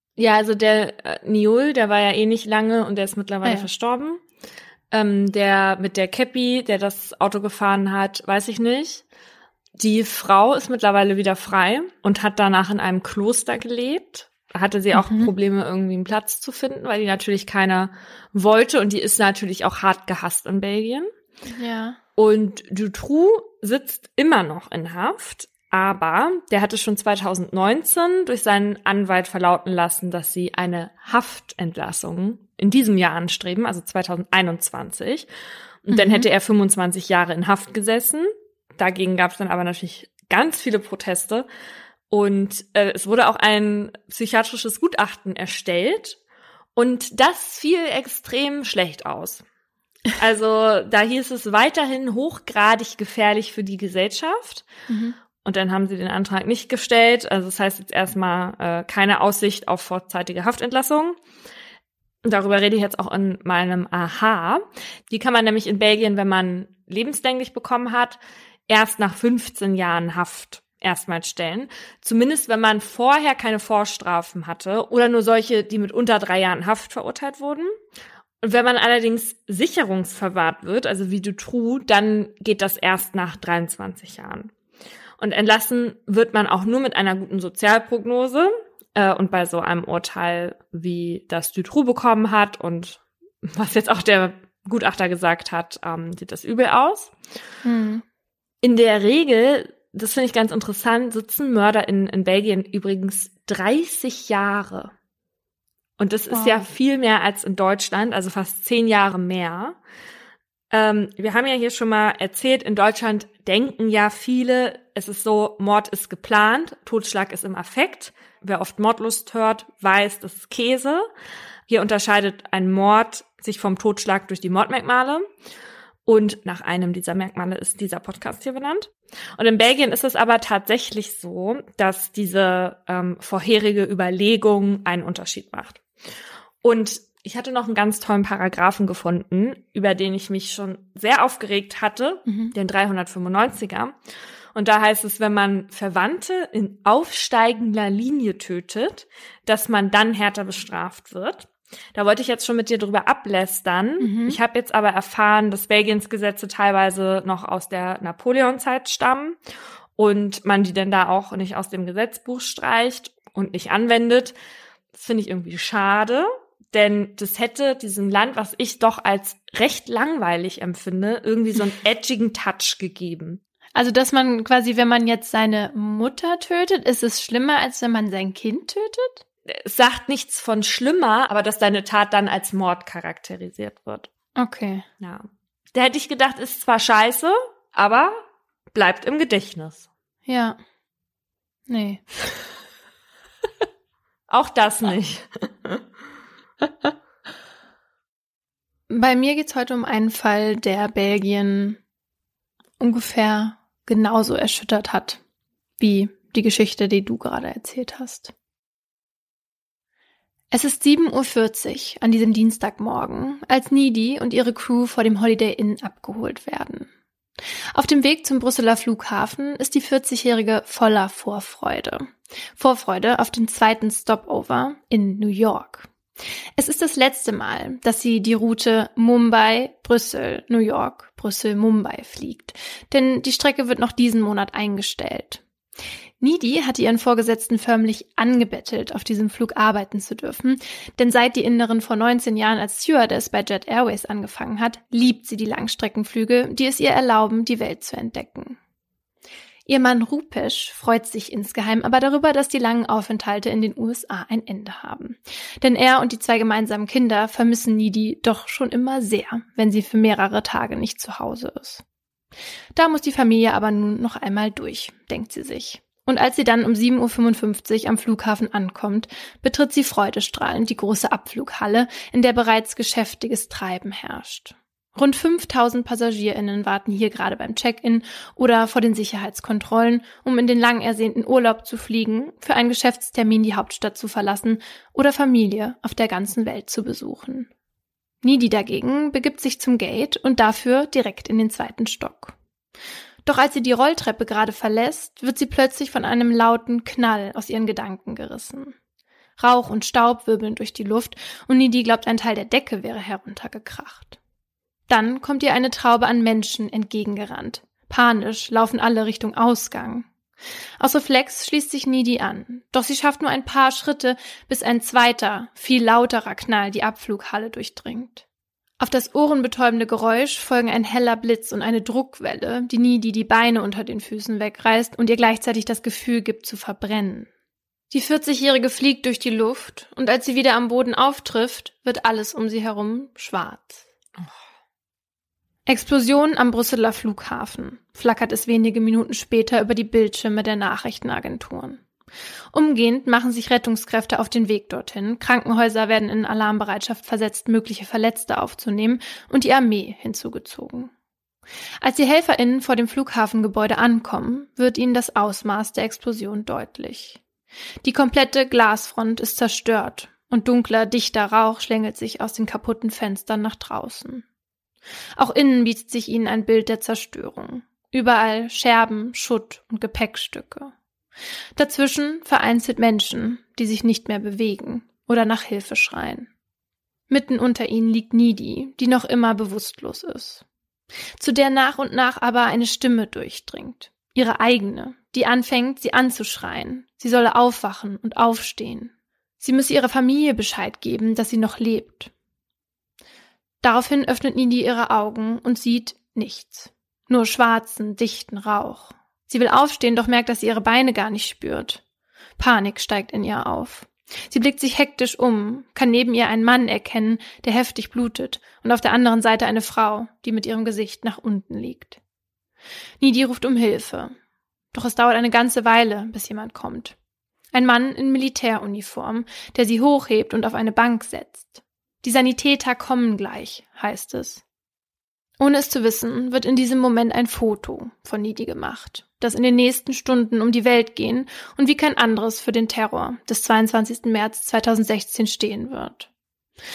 Ja, also der äh, Niol, der war ja eh nicht lange und der ist mittlerweile ah, ja. verstorben. Ähm, der mit der Cappy, der das Auto gefahren hat, weiß ich nicht. Die Frau ist mittlerweile wieder frei und hat danach in einem Kloster gelebt hatte sie auch mhm. Probleme, irgendwie einen Platz zu finden, weil die natürlich keiner wollte und die ist natürlich auch hart gehasst in Belgien. Ja. Und Dutroux sitzt immer noch in Haft, aber der hatte schon 2019 durch seinen Anwalt verlauten lassen, dass sie eine Haftentlassung in diesem Jahr anstreben, also 2021. Und mhm. dann hätte er 25 Jahre in Haft gesessen. Dagegen gab es dann aber natürlich ganz viele Proteste. Und äh, es wurde auch ein psychiatrisches Gutachten erstellt und das fiel extrem schlecht aus. Also da hieß es weiterhin hochgradig gefährlich für die Gesellschaft. Mhm. Und dann haben sie den Antrag nicht gestellt. Also das heißt jetzt erstmal äh, keine Aussicht auf vorzeitige Haftentlassung. Und darüber rede ich jetzt auch in meinem Aha. Die kann man nämlich in Belgien, wenn man lebenslänglich bekommen hat, erst nach 15 Jahren Haft erstmal stellen. Zumindest wenn man vorher keine Vorstrafen hatte oder nur solche, die mit unter drei Jahren Haft verurteilt wurden. Und wenn man allerdings sicherungsverwahrt wird, also wie du true, dann geht das erst nach 23 Jahren. Und entlassen wird man auch nur mit einer guten Sozialprognose äh, und bei so einem Urteil, wie das Dutroux bekommen hat und was jetzt auch der Gutachter gesagt hat, ähm, sieht das übel aus. Hm. In der Regel das finde ich ganz interessant, sitzen Mörder in, in Belgien übrigens 30 Jahre. Und das wow. ist ja viel mehr als in Deutschland, also fast zehn Jahre mehr. Ähm, wir haben ja hier schon mal erzählt, in Deutschland denken ja viele, es ist so, Mord ist geplant, Totschlag ist im Affekt. Wer oft Mordlust hört, weiß, das ist Käse. Hier unterscheidet ein Mord sich vom Totschlag durch die Mordmerkmale. Und nach einem dieser Merkmale ist dieser Podcast hier benannt. Und in Belgien ist es aber tatsächlich so, dass diese ähm, vorherige Überlegung einen Unterschied macht. Und ich hatte noch einen ganz tollen Paragraphen gefunden, über den ich mich schon sehr aufgeregt hatte, mhm. den 395er. Und da heißt es, wenn man Verwandte in aufsteigender Linie tötet, dass man dann härter bestraft wird. Da wollte ich jetzt schon mit dir drüber ablästern. Mhm. Ich habe jetzt aber erfahren, dass Belgiens Gesetze teilweise noch aus der Napoleon-Zeit stammen und man die denn da auch nicht aus dem Gesetzbuch streicht und nicht anwendet. Das finde ich irgendwie schade, denn das hätte diesem Land, was ich doch als recht langweilig empfinde, irgendwie so einen edgigen Touch gegeben. Also, dass man quasi, wenn man jetzt seine Mutter tötet, ist es schlimmer, als wenn man sein Kind tötet? Es sagt nichts von schlimmer, aber dass deine Tat dann als Mord charakterisiert wird. Okay. Ja. Da hätte ich gedacht, ist zwar scheiße, aber bleibt im Gedächtnis. Ja. Nee. Auch das nicht. Bei mir geht's heute um einen Fall, der Belgien ungefähr genauso erschüttert hat wie die Geschichte, die du gerade erzählt hast. Es ist 7.40 Uhr an diesem Dienstagmorgen, als Needy und ihre Crew vor dem Holiday Inn abgeholt werden. Auf dem Weg zum Brüsseler Flughafen ist die 40-Jährige voller Vorfreude. Vorfreude auf den zweiten Stopover in New York. Es ist das letzte Mal, dass sie die Route Mumbai, Brüssel, New York, Brüssel, Mumbai fliegt, denn die Strecke wird noch diesen Monat eingestellt. Nidi hatte ihren Vorgesetzten förmlich angebettelt, auf diesem Flug arbeiten zu dürfen, denn seit die Innerin vor 19 Jahren als Stewardess bei Jet Airways angefangen hat, liebt sie die Langstreckenflüge, die es ihr erlauben, die Welt zu entdecken. Ihr Mann Rupesh freut sich insgeheim aber darüber, dass die langen Aufenthalte in den USA ein Ende haben. Denn er und die zwei gemeinsamen Kinder vermissen Nidi doch schon immer sehr, wenn sie für mehrere Tage nicht zu Hause ist. Da muss die Familie aber nun noch einmal durch, denkt sie sich. Und als sie dann um 7.55 Uhr am Flughafen ankommt, betritt sie freudestrahlend die große Abflughalle, in der bereits geschäftiges Treiben herrscht. Rund 5000 PassagierInnen warten hier gerade beim Check-in oder vor den Sicherheitskontrollen, um in den lang ersehnten Urlaub zu fliegen, für einen Geschäftstermin die Hauptstadt zu verlassen oder Familie auf der ganzen Welt zu besuchen. Nidi dagegen begibt sich zum Gate und dafür direkt in den zweiten Stock. Doch als sie die Rolltreppe gerade verlässt, wird sie plötzlich von einem lauten Knall aus ihren Gedanken gerissen. Rauch und Staub wirbeln durch die Luft und Nidi glaubt, ein Teil der Decke wäre heruntergekracht. Dann kommt ihr eine Traube an Menschen entgegengerannt. Panisch laufen alle Richtung Ausgang. Aus Reflex schließt sich Nidi an, doch sie schafft nur ein paar Schritte, bis ein zweiter, viel lauterer Knall die Abflughalle durchdringt. Auf das ohrenbetäubende Geräusch folgen ein heller Blitz und eine Druckwelle, die Nidi die Beine unter den Füßen wegreißt und ihr gleichzeitig das Gefühl gibt zu verbrennen. Die 40-Jährige fliegt durch die Luft und als sie wieder am Boden auftrifft, wird alles um sie herum schwarz. Explosion am Brüsseler Flughafen, flackert es wenige Minuten später über die Bildschirme der Nachrichtenagenturen. Umgehend machen sich Rettungskräfte auf den Weg dorthin, Krankenhäuser werden in Alarmbereitschaft versetzt, mögliche Verletzte aufzunehmen und die Armee hinzugezogen. Als die HelferInnen vor dem Flughafengebäude ankommen, wird ihnen das Ausmaß der Explosion deutlich. Die komplette Glasfront ist zerstört und dunkler, dichter Rauch schlängelt sich aus den kaputten Fenstern nach draußen. Auch innen bietet sich ihnen ein Bild der Zerstörung. Überall Scherben, Schutt und Gepäckstücke. Dazwischen vereinzelt Menschen, die sich nicht mehr bewegen oder nach Hilfe schreien. Mitten unter ihnen liegt Nidi, die noch immer bewusstlos ist, zu der nach und nach aber eine Stimme durchdringt, ihre eigene, die anfängt, sie anzuschreien, sie solle aufwachen und aufstehen. Sie müsse ihrer Familie Bescheid geben, dass sie noch lebt. Daraufhin öffnet Nidi ihre Augen und sieht nichts, nur schwarzen, dichten Rauch. Sie will aufstehen, doch merkt, dass sie ihre Beine gar nicht spürt. Panik steigt in ihr auf. Sie blickt sich hektisch um, kann neben ihr einen Mann erkennen, der heftig blutet, und auf der anderen Seite eine Frau, die mit ihrem Gesicht nach unten liegt. Nidi ruft um Hilfe. Doch es dauert eine ganze Weile, bis jemand kommt. Ein Mann in Militäruniform, der sie hochhebt und auf eine Bank setzt. Die Sanitäter kommen gleich, heißt es. Ohne es zu wissen, wird in diesem Moment ein Foto von Nidi gemacht das in den nächsten Stunden um die Welt gehen und wie kein anderes für den Terror des 22. März 2016 stehen wird.